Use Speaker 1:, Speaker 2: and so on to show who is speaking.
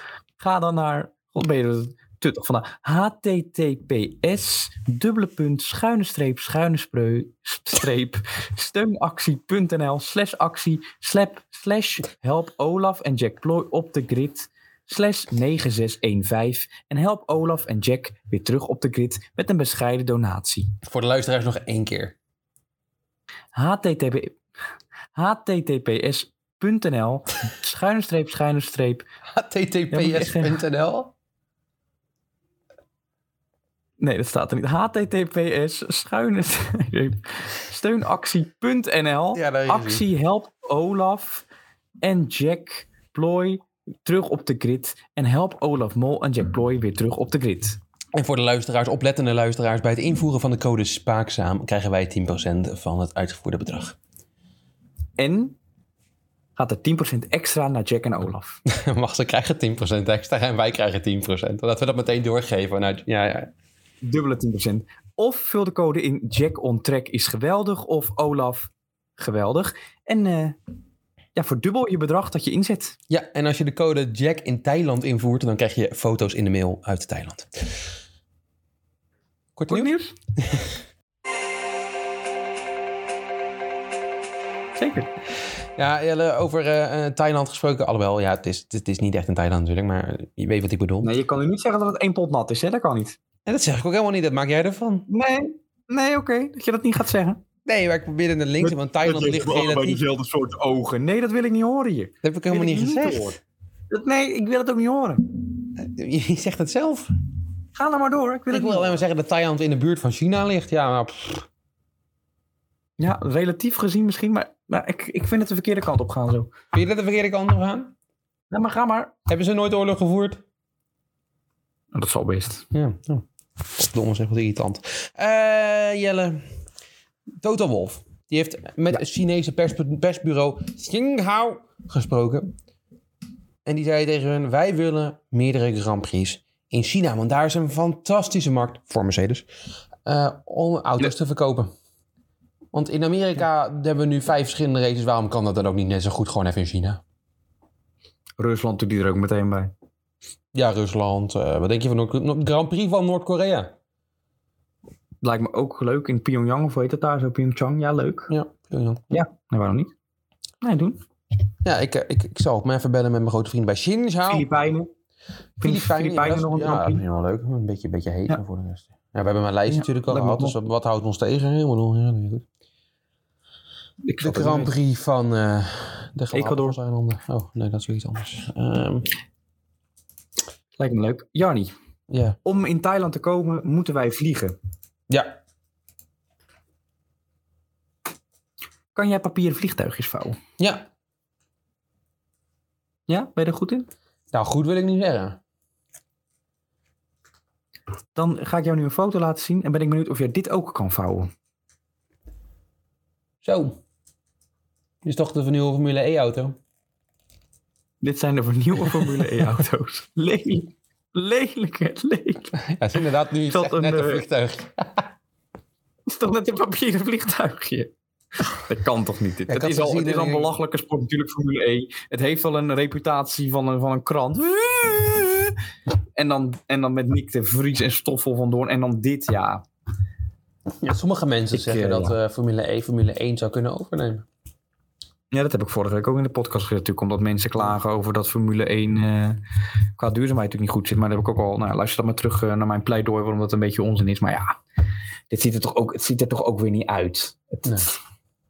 Speaker 1: Ga dan naar. God, ben je er tuttig vandaag? https dubbele punt schuine streep schuine spreu- streep steunactie.nl slash actie slap slash help Olaf en Jack Ploy op de grid slash 9615 en help Olaf en Jack weer terug op de grid met een bescheiden donatie
Speaker 2: Voor de luisteraars nog één keer.
Speaker 1: http, https.nl schuine streep schuine streep
Speaker 2: https.nl
Speaker 1: Nee, dat staat er niet. https schuine streep steunactie.nl
Speaker 2: Ja, daar is ie.
Speaker 1: Actie help Olaf en Jack Ploy terug op de grid. En help Olaf Mol en Jack Ploy weer terug op de grid.
Speaker 2: En voor de luisteraars, oplettende luisteraars, bij het invoeren van de code SPAAKZAAM krijgen wij 10% van het uitgevoerde bedrag.
Speaker 1: En gaat er 10% extra naar Jack en Olaf.
Speaker 2: Mag ze krijgen 10% extra en wij krijgen 10%. Laten we dat meteen doorgeven. Nou, ja, ja.
Speaker 1: Dubbele 10%. Of vul de code in Jack on track is geweldig of Olaf geweldig. En eh, ja, verdubbel je bedrag dat je inzet.
Speaker 2: ja, en als je de code Jack in Thailand invoert, dan krijg je foto's in de mail uit Thailand. Kort
Speaker 1: Goed
Speaker 2: nieuws?
Speaker 1: nieuws? Zeker.
Speaker 2: Ja, Jelle, over eh, eh, Thailand gesproken. Alhoewel, ja, het is, het, is- het is niet echt in Thailand natuurlijk, maar je weet wat ik bedoel.
Speaker 1: Nee, je kan nu niet zeggen dat het één pot nat is, hè? Dat kan niet.
Speaker 2: En dat zeg ik ook helemaal niet, dat maak jij ervan.
Speaker 1: Nee, nee, oké. Dat je dat niet gaat zeggen.
Speaker 2: Nee, maar ik probeerde naar links, want Thailand ligt relatief...
Speaker 1: dezelfde soort ogen. Nee, dat wil ik niet horen hier.
Speaker 2: Dat heb ik helemaal
Speaker 1: Wil
Speaker 2: niet
Speaker 1: ik niet
Speaker 2: gezegd.
Speaker 1: Dat, nee, ik wil het ook niet horen.
Speaker 2: Je zegt het zelf.
Speaker 1: Ga dan maar door. Ik
Speaker 2: Ik
Speaker 1: wil het
Speaker 2: wil
Speaker 1: niet
Speaker 2: alleen maar
Speaker 1: horen.
Speaker 2: zeggen dat Thailand in de buurt van China ligt. Ja, maar pff,
Speaker 1: Ja, relatief gezien misschien, maar, maar ik, ik vind het de verkeerde kant op gaan zo.
Speaker 2: vind je dat de verkeerde kant op gaan?
Speaker 1: Ja, maar ga maar.
Speaker 2: Hebben ze nooit oorlog gevoerd?
Speaker 1: Nou, Dat zal best.
Speaker 2: Ja. Oh. Domme zeg, wat irritant. Eh, Jelle. Toto Wolf. Die heeft met het Chinese persbu- persbureau Xinghao gesproken. En die zei tegen hun, wij willen meerdere Grand Prix in China. Want daar is een fantastische markt voor Mercedes. eh, om auto's te verkopen. Want in Amerika hebben we nu vijf verschillende races. Waarom kan dat dan ook niet net zo goed gewoon even in China?
Speaker 1: Rusland doet die er ook meteen bij.
Speaker 2: Ja, Rusland. eh, wat denk je van de Grand Prix van Noord-Korea?
Speaker 1: Lijkt me ook leuk in Pyongyang, of hoe heet dat daar zo? Pyeongchang, ja, leuk.
Speaker 2: Ja, Pyongyang.
Speaker 1: Nee, waarom niet? Nee, doen.
Speaker 2: Ja, ik, eh, ik, ik zal ook maar even bellen met mijn grote vriend bij Xinjiang.
Speaker 1: Filipijnen. Filipijnen,
Speaker 2: Nou, ja,
Speaker 1: nog een
Speaker 2: ja,
Speaker 1: Grand
Speaker 2: dat is
Speaker 1: Prix.
Speaker 2: helemaal leuk. Een beetje, een beetje heet
Speaker 1: Ja.
Speaker 2: maar voor de rest. Ja, we hebben mijn lijst
Speaker 1: Ja,
Speaker 2: natuurlijk al
Speaker 1: lijkt me
Speaker 2: gehad, dus wat, wat houdt ons tegen? Helemaal nog, ja, nee, goed.
Speaker 1: Ik
Speaker 2: De
Speaker 1: snap het
Speaker 2: Grand
Speaker 1: niet.
Speaker 2: Prix van eh de
Speaker 1: Ecuador.
Speaker 2: Galapagoseilanden. Oh, nee, dat is weer iets anders. Ehm,
Speaker 1: Lijkt me leuk. Jarni,
Speaker 2: ja.
Speaker 1: om in Thailand te komen moeten wij vliegen.
Speaker 2: ja,
Speaker 1: Kan jij papieren vliegtuigjes vouwen?
Speaker 2: ja.
Speaker 1: Ja, ben je daar goed in?
Speaker 2: Nou, goed wil ik niet zeggen.
Speaker 1: Dan ga ik jou nu een foto laten zien en ben ik benieuwd of jij dit ook kan vouwen.
Speaker 2: Zo. Dit is toch de nieuwe Formule E-auto?
Speaker 1: Dit zijn de vernieuwde Formule E-auto's. Lelijk. Lelijk, hè? lelijk.
Speaker 2: Ja, het is inderdaad nu
Speaker 1: Tot
Speaker 2: echt
Speaker 1: een,
Speaker 2: net een
Speaker 1: eh,
Speaker 2: vliegtuig.
Speaker 1: Het is toch net een papieren vliegtuigje? Dat kan toch niet? Dit.
Speaker 2: Ja, ik
Speaker 1: het
Speaker 2: had
Speaker 1: is, al,
Speaker 2: gezien
Speaker 1: het is
Speaker 2: dat
Speaker 1: al een
Speaker 2: ik-
Speaker 1: belachelijke sport, natuurlijk, Formule E. Het heeft al een reputatie van een, van een krant. En dan, en dan met Nick de Vries en Stoffel vandoor. En dan dit, ja.
Speaker 2: Ja, sommige mensen
Speaker 1: Ik,
Speaker 2: zeggen
Speaker 1: eh,
Speaker 2: dat eh, Formule E Formule 1 zou kunnen overnemen.
Speaker 1: Ja, dat heb ik vorige week ook in de podcast gezet natuurlijk. Omdat mensen klagen over dat Formule 1 eh, qua duurzaamheid natuurlijk niet goed zit. Maar dat heb ik ook al... Nou, luister dan maar terug eh, naar mijn pleidooi waarom dat een beetje onzin is. Maar ja, dit ziet er toch ook, het ziet er toch ook weer niet uit. Het-
Speaker 2: Nee.